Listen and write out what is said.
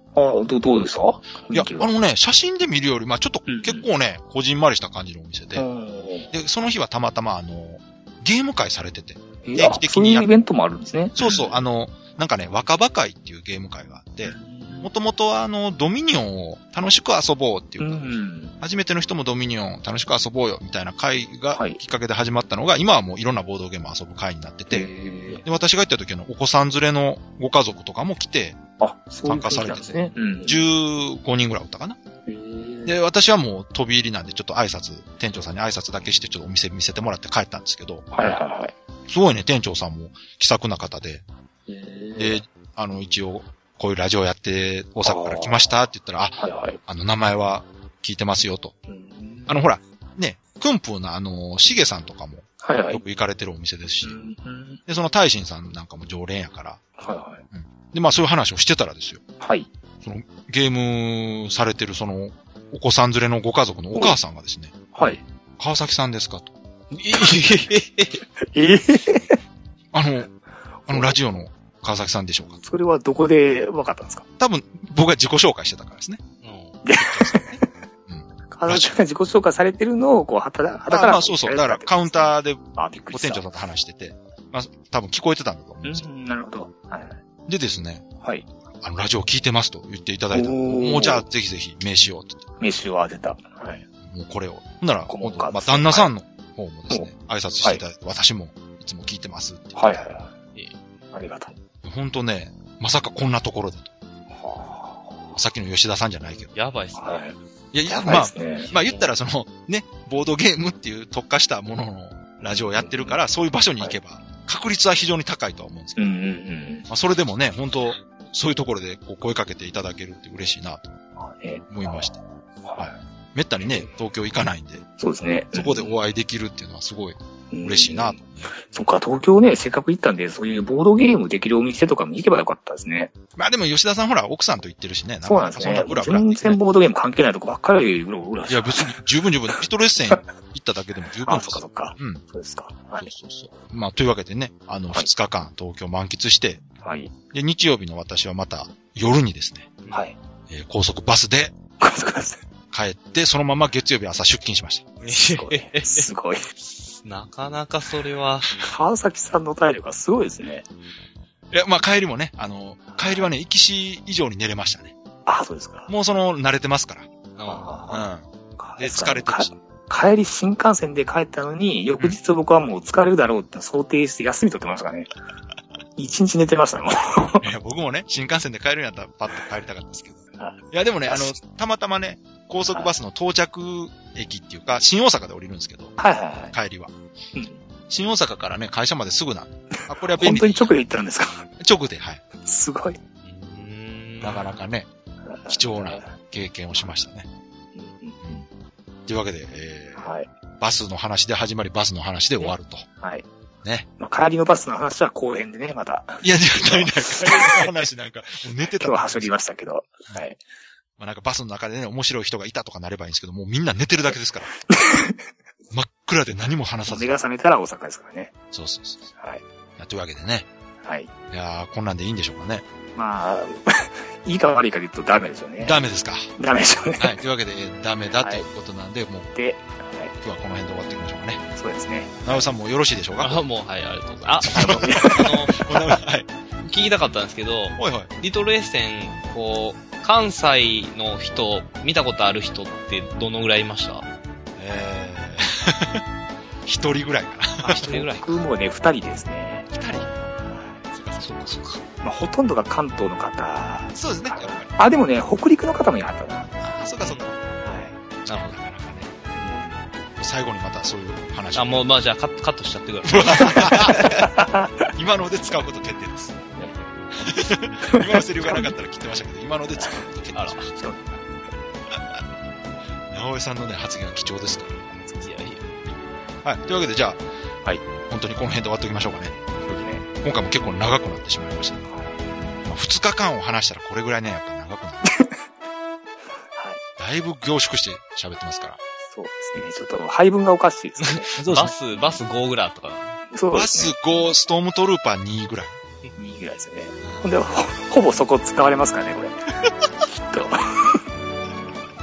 お。あ、どどうですかいや、雰囲気あはのね、写真で見るより、まあちょっとうんうん結構ね、こじんまりした感じのお店で、うんで、その日はたまたまあの、ゲーム会されてて、え定あ期的そうにいやるうイベントもあるんですね。そうそう、あの、なんかね、若葉会っていうゲーム会があって、もともとはあの、ドミニオンを楽しく遊ぼうっていううか、ん。初めての人もドミニオンを楽しく遊ぼうよみたいな会がはいきっかけで始まったのが、今はもういろんなボードゲームを遊ぶ会になってて、で、で、私が行った時のお子さん連れのご家族とかも来て、あ、そういう感じなんですね。うん15人ぐらいおったかな。へで、私はもう飛び入りなんで、ちょっと挨拶、店長さんに挨拶だけして、ちょっとお店見せてもらって帰ったんですけどー、はいはいはい。すごいね、店長さんも気さくな方で、えで、あの、一応、こういうラジオやって、大阪から来ましたって言ったら、あ、はいはい。あの、名前は聞いてますよと。うんあの、ほら、ね、クンプーのあの、しげさんとかも、はいはいよ。く行かれてるお店ですしう。んうんで、その大臣さんなんかも常連やから。はいはい。で、まあそういう話をしてたらですよ。はい。ゲームされてるその、お子さん連れのご家族のお母さんがですね、はい。川崎さんですかと。ええあの、あのラジオの川崎さんでしょうかそれはどこで分かったんですか多分、僕が自己紹介してたからですね。川崎さんが自己紹介されてるのを、こう、はただ、はあたから。まあそうそう。だからカウンー。ターであ、びっくりごした。店長さんと話してて、まあ多分聞こえてたんだと思うんですよ。うん、なるほど。はいはい。でですね、はい。あの、ラジオ聞いてますと言っていただいたのおーもうじゃあぜひぜひ名刺をって言って名刺を当てた。はい。もうこれを。ほんなら、顧今問度カードまあ旦那さんの方もですね、挨拶していただいて、私もいつも聞いてますって。はいはいはい。ありがたい。ほんとね、まさかこんなところでと。はさっきの吉田さんじゃないけど。やばいっすあ。ね。はい。いやいや、やばいまであす、ね。まあ言ったらその、ね、ボードゲームっていう特化したもののラジオをやってるから、そういう場所に行けば、確率は非常に高いとは思うんですけうんど、うんうん。まあそれでもね、本当そういうところでこう声かけていただけるって嬉しいなとまあね思いました。はめったにね、東京行かないんで、い。そうですね。そこでお会いできるっていうのはすごいうん嬉しいなと。そっか、東京ね、せっかく行ったんで、そういうボードゲームできるお店とかも行けばよかったですね。まあでも吉田さんほら、奥さんと行ってるしね、そうなんですそんなねブラ。ブラ全ってね、然ボードゲーム関係ないとこばっかりうろうろしいてや別に十分十分、ピトレッセン行っただけでも十分あ、でそすっかそっか。うん。そうですか。はそ。いうそうそう。まあ、というわけでね、あの、はい2日間東京満喫して、はい。で、日曜日の私はまた夜にですね、はい。えー高速バスでごめんなさ い帰って、そのまま月曜日朝出勤しました。すごい。すごい。 なかなかそれは、川崎さんの体力がすごいですね。いや、まあ、帰りもね、あの、帰りはね、行きし以上に寝れましたね。あ、そうですか。もうその、慣れてますかあら。うん。あで、疲れてるかし。帰り新幹線で帰ったのに、翌日僕はもう疲れるだろうって想定して休み取ってましたからね。一日寝てましたね、もう。いや僕もね、新幹線で帰るんやったらパッと帰りたかったですけど。はいや、でもね、あの、たまたまね、高速バスの到着駅っていうか、新大阪で降りるんですけど、はいはいはい。帰りは。うん新大阪からね、会社まですぐなんで。あ、これは便本利当。に直で行ったんですか 直で、はい。すごい。あ。うーんなかなかね、貴重な経験をしましたね。うんというわけで、えはい。ー、バスの話で始まり、バスの話で終わると。はい。ね。まあ、帰りのバスの話は後編でね、また。いや、じゃないない。帰りの話なんか、もう寝てた。今日はまはしょりましたけど。はい。あ、なんかバスの中でね、面白い人がいたとかなればいいんですけど、もうみんな寝てるだけ ですから。真っ暗で何も話さず目。が覚めたら大阪ですからね。そうそうそうそはい。ういや。というわけでね。はい。いやー、こんなんでいいんでしょうかね。まあ、 いいか悪いかで言うとダメですよね。ダメ ですか。ダメでしょうね。はい。というわけで、えーダメだということなんで、もうで、今日はこの辺で終わっていきましょうかね。はい。そうですね。なおさんもよろしいでしょうかあ、もう、はい、ありがとうございます。あ、あの、あはい。 はい。の聞きたかったんですけど、はいはい。リトルエッセン、こう、関西の人、見たことある人ってどのぐらいいましたえ ー、一人ぐらいかな。あ、一人ぐらい。僕もね、二人ですね。二人そっかそっかそっか。まあ、ほとんどが関東の方。そうですね、やっぱり。あ、でもね、北陸の方もいはったな。ああ、そうかそうか。はなるほど。なかなかね。最後にまたそういう話をあ、もう、まあじゃあカットカットしちゃってください。今ので使うこと決定です。今のセリフがなかったら切ってましたけど、今ので使うこと決定しました。直江さんのね、発言は貴重ですかいやいやら。はい。というわけで、じゃあ、はい。本当にこの辺で終わっておきましょうかね。い。そうですね。今回も結構長くなってしまいました。まあ、2日間を話したらこれぐらいね、やっぱ長くなる。はい。だいぶ凝縮して喋ってますから。そうですね。ちょっと配分がおかしいですね。バス、バス5ぐらいとか。そうでバすスね。 5、ストームトルーパー2ぐらい。いいぐらいですよね。ほんで、ほほぼそこ使われますからね、これ。きっと。